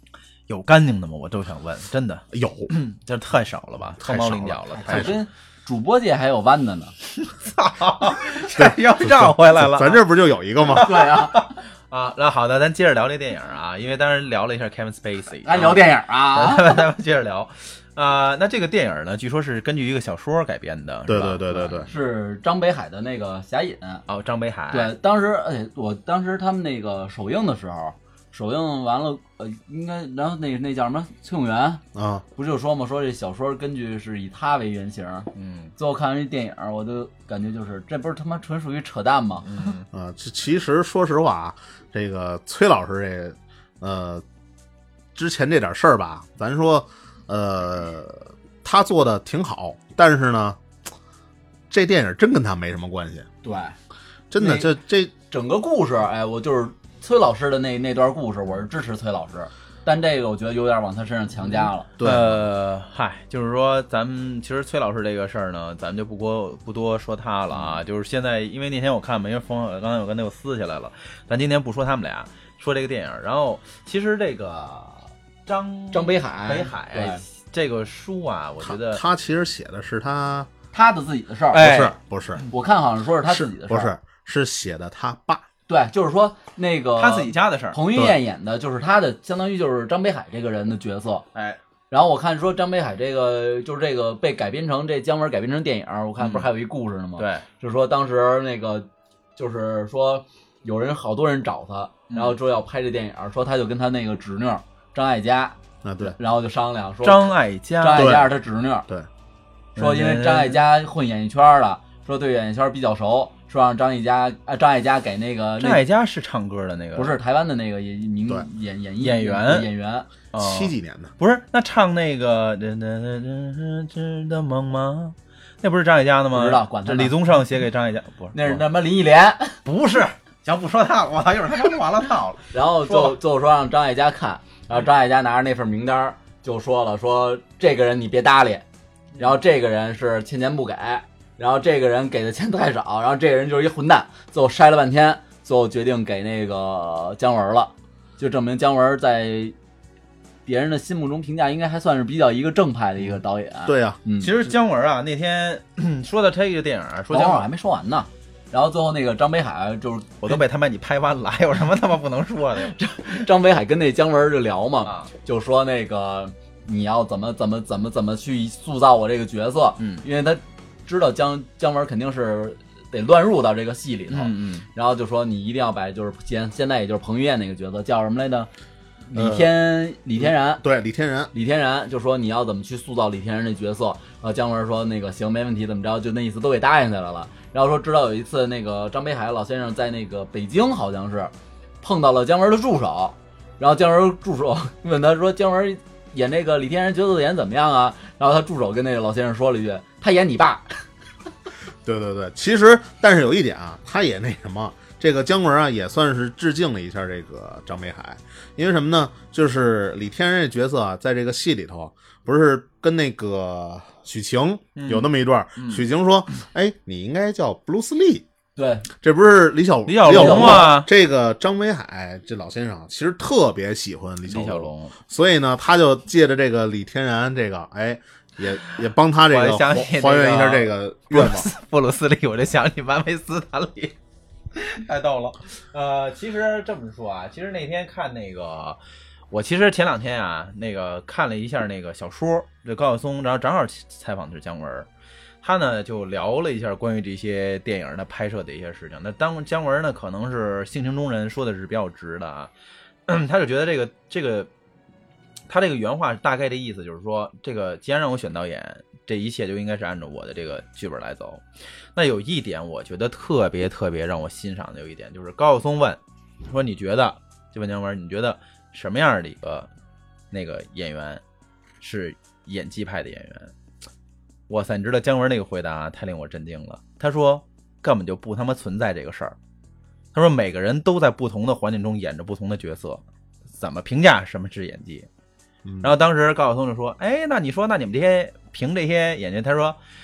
有干净的吗？我都想问，真的，有，这太少了吧，太凤毛少了麟角了，太太少少。跟哎主播界还有弯的呢。 这要 绕回来了啊，咱这不就有一 个吗？对啊，啊，那好的，咱接着聊这电影啊，因为当时聊了一下 Kevin Spacey，咱聊电影啊， 咱们接着聊啊、那这个电影呢，据说是根据一个小说改编的，对是吧对对对对，是张北海的那个《侠隐》。哦，张北海，对，当时哎，我当时他们那个首映的时候，首映完了，呃，应该然后那那叫什么崔永元，啊，不是就说嘛，说这小说根据是以他为原型。嗯最后看完这电影，我就感觉就是这不是他妈纯属于扯淡吗？嗯啊，其其实说实话啊，这个崔老师这呃之前这点事儿吧，咱说呃他做的挺好，但是呢，这电影真跟他没什么关系，对，真的那这这整个故事，哎，我就是崔老师的那那段故事，我是支持崔老师，但这个我觉得有点往他身上强加了。对呃，嗨，就是说，咱们其实崔老师这个事儿呢，咱们就不多不多说他了啊。嗯就是现在，因为那天我看嘛，因为冯刚才我跟他又撕起来了，咱今天不说他们俩，说这个电影。然后，其实这个张张北海，北海哎对这个书啊，我觉他得他其实写的是他他的自己的事儿，不哎是不是我看好像说是嗯他是自己的事不儿，是是写的他爸，对，就是说那个他自己家的事儿。彭于晏演的就是他的，相当于就是张北海这个人的角色。哎，然后我看说张北海这个就是这个被改编成这姜文改编成电影，我看不是还有一故事呢吗？，嗯对，就是说当时那个就是说有人好多人找他，然后说要拍这电影，说他就跟他那个侄女儿张艾嘉，啊对然后就商量说张艾嘉，张艾对嘉是他侄女儿，对，说因为张艾嘉混演艺圈了，说对演艺圈比较熟，说让张艾嘉啊张艾嘉给那个张那艾嘉是唱歌的那个，不是台湾的那个演名对演演艺演员演员，哦七几年的不是，那唱那个《值得梦吗》，那不是张艾嘉的吗？不知道管他这呢李宗盛写给张艾嘉，不是，那是那么林忆莲，不是。行，不说他了，我操，一会儿他说完了套了。然后说就就说让张艾嘉看，然后张艾嘉拿着那份名单儿就说了说这个人你别搭理，然后这个人是欠钱不给，然后这个人给的钱太少，然后这个人就是一混蛋，最后筛了半天，最后决定给那个姜文了，就证明姜文在别人的心目中评价应该还算是比较一个正派的一个导演。，对呀、嗯，其实姜文啊，那天说到这个电影啊，说等会姜儿我文还，没说完呢。然后最后那个张北海就是我都被他妈你拍弯了，还有什么他妈不能说的呀？张北海跟那姜文就聊嘛，啊就说那个你要怎么怎么怎么怎么去塑造我这个角色，嗯因为他知道姜姜文肯定是得乱入到这个戏里头，嗯嗯，然后就说你一定要把就是现现在也就是彭于晏那个角色叫什么来着？呃李天、李天然。对李天然李天然就说你要怎么去塑造李天然这角色，然后姜文说那个行没问题，怎么着就那意思都给答应下来了。然后说直到有一次那个张北海老先生在那个北京好像是碰到了姜文的助手，然后姜文助手问他说姜文演那个李天然角色演怎么样啊？然后他助手跟那个老先生说了一句他演你爸，对对对，其实但是有一点啊，他也那什么，这个姜文啊也算是致敬了一下这个张北海，因为什么呢？就是李天然这角色啊，在这个戏里头不是跟那个许晴嗯有那么一段，许晴说：“哎，你应该叫布鲁斯利。”对，这不是李小李小龙龙啊这个张北海这老先生啊其实特别喜欢李小李小龙，所以呢，他就借着这个李天然这个，哎，也也帮他这个我想起还还原一下那个这个愿望。布鲁 斯利，我就想起漫威斯坦利，太逗了。呃，其实这么说啊，其实那天看那个，我其实前两天啊，那个看了一下那个小说，这高晓松，然后正好采访的是姜文儿。他呢就聊了一下关于这些电影的拍摄的一些事情。那当姜文呢可能是性情中人，说的是比较直的啊， 他就觉得这个这个他这个原话大概的意思就是说，这个既然让我选导演，这一切就应该是按照我的这个剧本来走。那有一点，我觉得特别特别让我欣赏的有一点，就是高晓松问说：“你觉得，就问姜文，你觉得什么样的一个那个演员是演技派的演员？”哇塞，你知道姜文那个回答、太令我震惊了。他说根本就不他妈存在这个事儿。他说每个人都在不同的环境中演着不同的角色，怎么评价什么是演技？嗯然后当时高晓松就说：“哎，那你说，那你们这些评这些演员，他说